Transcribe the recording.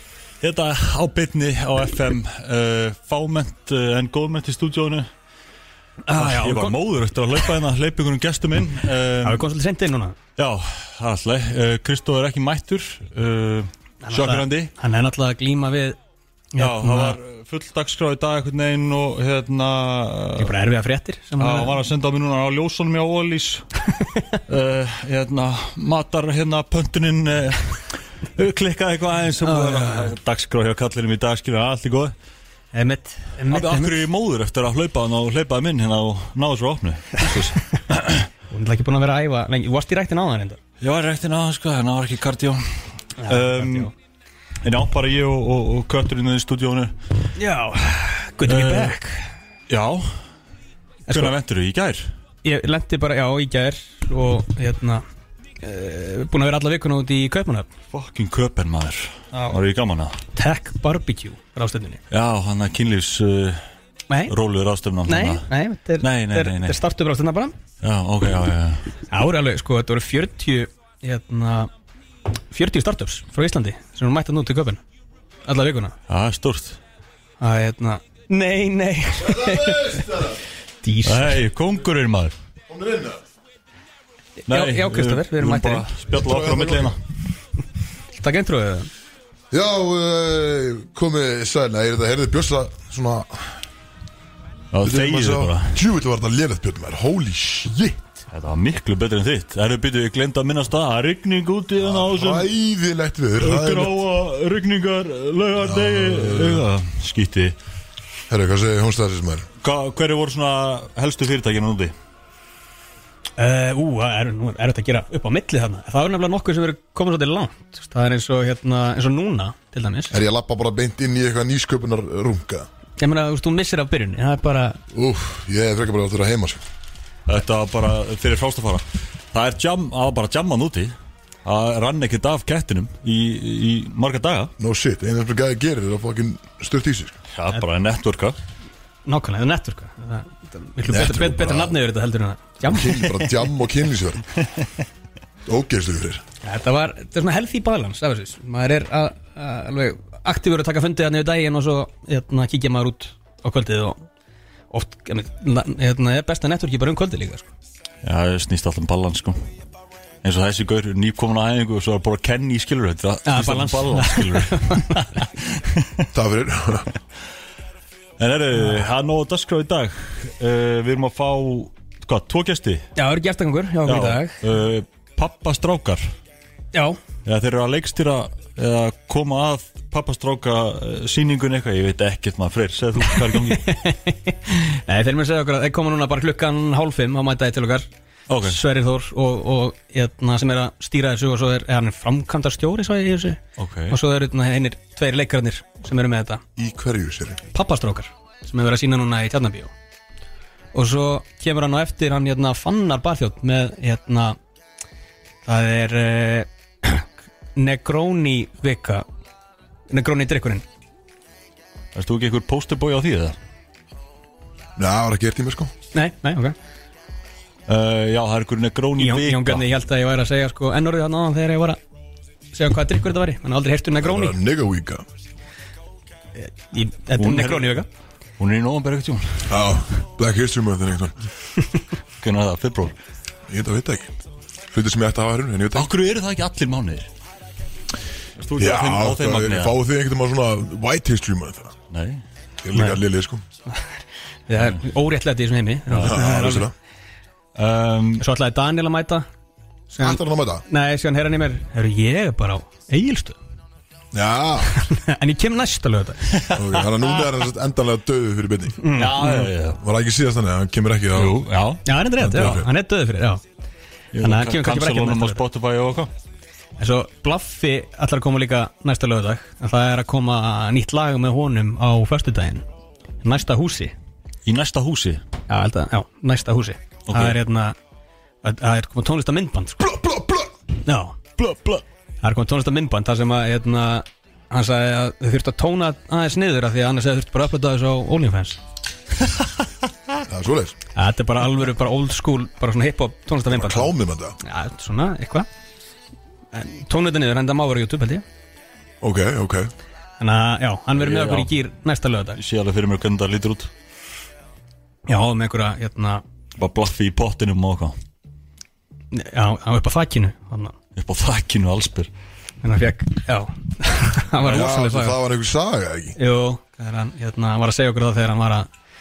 Þetta á bytni á FM uh, Fáment uh, en góðment í stúdíónu ah, já, Ég var kom- móður eftir að hlaupa hérna, hlaupa ykkur um gestum inn Já, uh, við komum svolítið sent inn núna Já, alltaf, uh, Kristóf er ekki mættur uh, Hann er Sjökkrandi náttúrulega- Hann er náttúrulega að glíma við Hérna, Já, það var full dagskrá í dag einhvern veginn og hérna Ég bara erfið að fréttir sem Já, hann hann var að senda á mér núna á ljósunum hjá Ólís uh, hérna, matar hérna pöntunin uh, klikkaði eitthvað aðeins sem búið að dagskrá hjá kallinum í dag skilur allt í góð Emmett Emmett Af Hún hverju er ég móður eftir að hlaupa hann og hlaupaði minn hérna og náðu svo opnu Jesus. er ekki búin að vera að æfa lengi Þú varst í rættin á það reynda Ég var rektin á það sko, en það var ekki kardió um, En já, bara ég og, og, og kötturinn hérna í stúdíónu Já Good to be Eh, back Já, En sko, hvernig vendur þú í gær? Ég lendi bara, já, í gær og hérna uh, búin að vera alla vikuna út í Kaupmannhöfn Fucking köpen maður, Já. var ég gaman að Tech Barbecue ráðstöndinni Já, hann að kynlífs uh, Nei, róluður ástöfnum nei, nei, þetta er- Nei, nei, þetta nei, er- nei. þetta er startup ráðstöndina bara Já, ok, já, já, já. Ári alveg, sko, þetta voru 40 hérna, 40 startups frá Íslandi sem eru mættan út í köpun alla vikuna Það er stort að hérna Nei, nei Dís Nei, kongurinn maður Komir inn það? Já, já, Kristoffer, við erum mættir inn. Spjalla okkur á hérna. milliðina Takk eindrúið Já, Já, eh, komið sæna, ég er þetta, heyrðu Björsa svona Já, þegið þið bara Tjúvill var þetta lefðið Björn maður, holy shit Þetta var miklu betur en þitt Það eru byrjuð, ég glemd að minnast það Það er rigning úti en á þessum Ræðilegt viður það er- Gráa rigningar Laugar degi Skýtti Herru, hvað segir hún stæðis maður? Hverju voru svona helstu fyrirtækina úti? uh, Ú, það er, nú er þetta að gera upp á milli þarna Það er nefnilega nokkuð sem eru komin svolítið langt Þú veist, Það er eins og, hérna, eins og núna, til dæmis Er ég að lappa bara beint inn í eitthvað nýsköpunar runga? Ég meina, þú veist, þú missir af byrjunni Það er bara, Úf, ég er frekar bara að vera heima sko Þetta var bara fyrir frástafara Það er jam, það var bara jamman úti Það rann ekkert af kettinum í, í marga daga No shit, einu sem gæði gerir er að fokkin sturt í sig sko Það er bara að networka nákvæmlega, það er nettur Það það- miklu Network, betra, betra, betra bara- nafni yfir þetta heldur en það Jam Kynni, bara djam og kynlísverð Ógeðslu fyrir Ja, Þetta var, þetta er svona healthy balance af þessu Maður er að, að alveg aktífur að taka fundið hann yfir daginn og svo hérna, kíkja maður út á kvöldið og oft, hérna, hérna, er besta networki bara um kvöldið líka sko. Já, það snýst alltaf um balans sko eins og þessi gaur, nýpkomin að æfingu og svo er bara Kenny skilur þetta Já, snýst balans. alltaf um balans skilur Það fyrir En eru, það er nóg að dagskrá í dag uh, Við erum að fá, hvað, tvo gesti Já, það eru gertangangur, já, okkur í dag uh, Pappastrákar Já, Eða þeir eru að leikstýra eða koma að pappastráka uh, sýningun eitthvað, ég veit ekkert maður freyr segð þú hvað er í gangi Nei, þeir mér segja okkur að þeir koma núna bara klukkan hálf fimm á mætaði til okkar Ok. Sverrir Þór og, og hérna, sem er að stýra þessu og svo er, er hann framkvæmdar stjóri svo ég í þessu Ok. og svo eru hérna, einir tveir leikararnir sem eru með þetta Í hverju sér pappastrókar sem er verið að sína núna í Tjarnabíó og svo kemur hann á eftir hann hérna fannar barþjótt með hérna það er uh, Negroni vika Negroni drikkurinn Erst þú ekki einhver posterbói á því eða? Já, það var ekki eitt í mér sko nei, nei, ok Uh, já, það er einhver negróni Jón, Jón vika Bjarni, ég held að ég væri að segja sko ennorðið hann áðan þegar ég var að segja hvað drikkur þetta væri hann hafði aldrei heyrtu Negroni Nigga weeka í, þetta er Hún er- Negroni vika Hún er í nóðan berg tjón Já, Black History Month er einhvern veginn. Hvernig er það, februar? Ég veit að veit ekki Hluti sem ég ætti að hafa hérna En ég veit ekki Akkur eru það ekki allir mánuðir? Erst þú ekki Já, á þeim, á þeim það magniða? er- fáið þið einhvern veginn svona White History Month það Nei Ég er líka lilið sko það er óréttlega í þessum heimi Já, vissulega. um, svo ætlaði Daniel að mæta Síðan- Ætlar hann að mæta? Nei, síðan heyrðan ég mér Herru, ég er bara á eigilstu Já, En ég kem næsta lög þetta ok, þannig að núna er hann satt endanlega döðu fyrir byrni Já, já, já Var það ekki síðast þannig, að hann kemur ekki þá Mm. Jú, já Já, hann er reynd, já, Döður. hann er döður fyrir já. Þannig að hann kemur kannski bara ekki Kansalunum á næsta lög Spotify og eitthvað En svo Blaffi ætlar að koma líka næsta lögdag En það er að koma nýtt lag með honum á föstudaginn Næsta húsi Í næsta húsi Já, held að, já, næsta húsi Ok. Það er hérna Það það er komið tónlista myndband sko. Blá, blá, blá Já, Blö, blö það er komið tónlista myndband Það sem að, hérna Hann sagði að þau þurftu að tóna aðeins niður af Því að annars hefði þurftu bara að upplöta þessu á OnlyFans Já, það er svoleiðis Ja, Þetta er bara alvöru, bara old school Bara svona hip-hop tónlistavinnband Klámið með það Já, svona, eitthvað Tónleitin niður, enda má vera á YouTube held ég Ok, ok Þannig að, já, hann verður með Já. okkur í gýr næsta lögadag Ég sé alveg fyrir mér hvernig það lítur út Já, með einhverja, hérna Bara blaffi í pottinum og okkar Já, hann var upp á þakkinu Þannig að Upp á þakkinu allsbyr hann fekk, já Hann var Já, rosalega það þakkar var einhver saga, ekki? Jú, þegar hann, hérna, hann var að segja okkur það þegar hann var að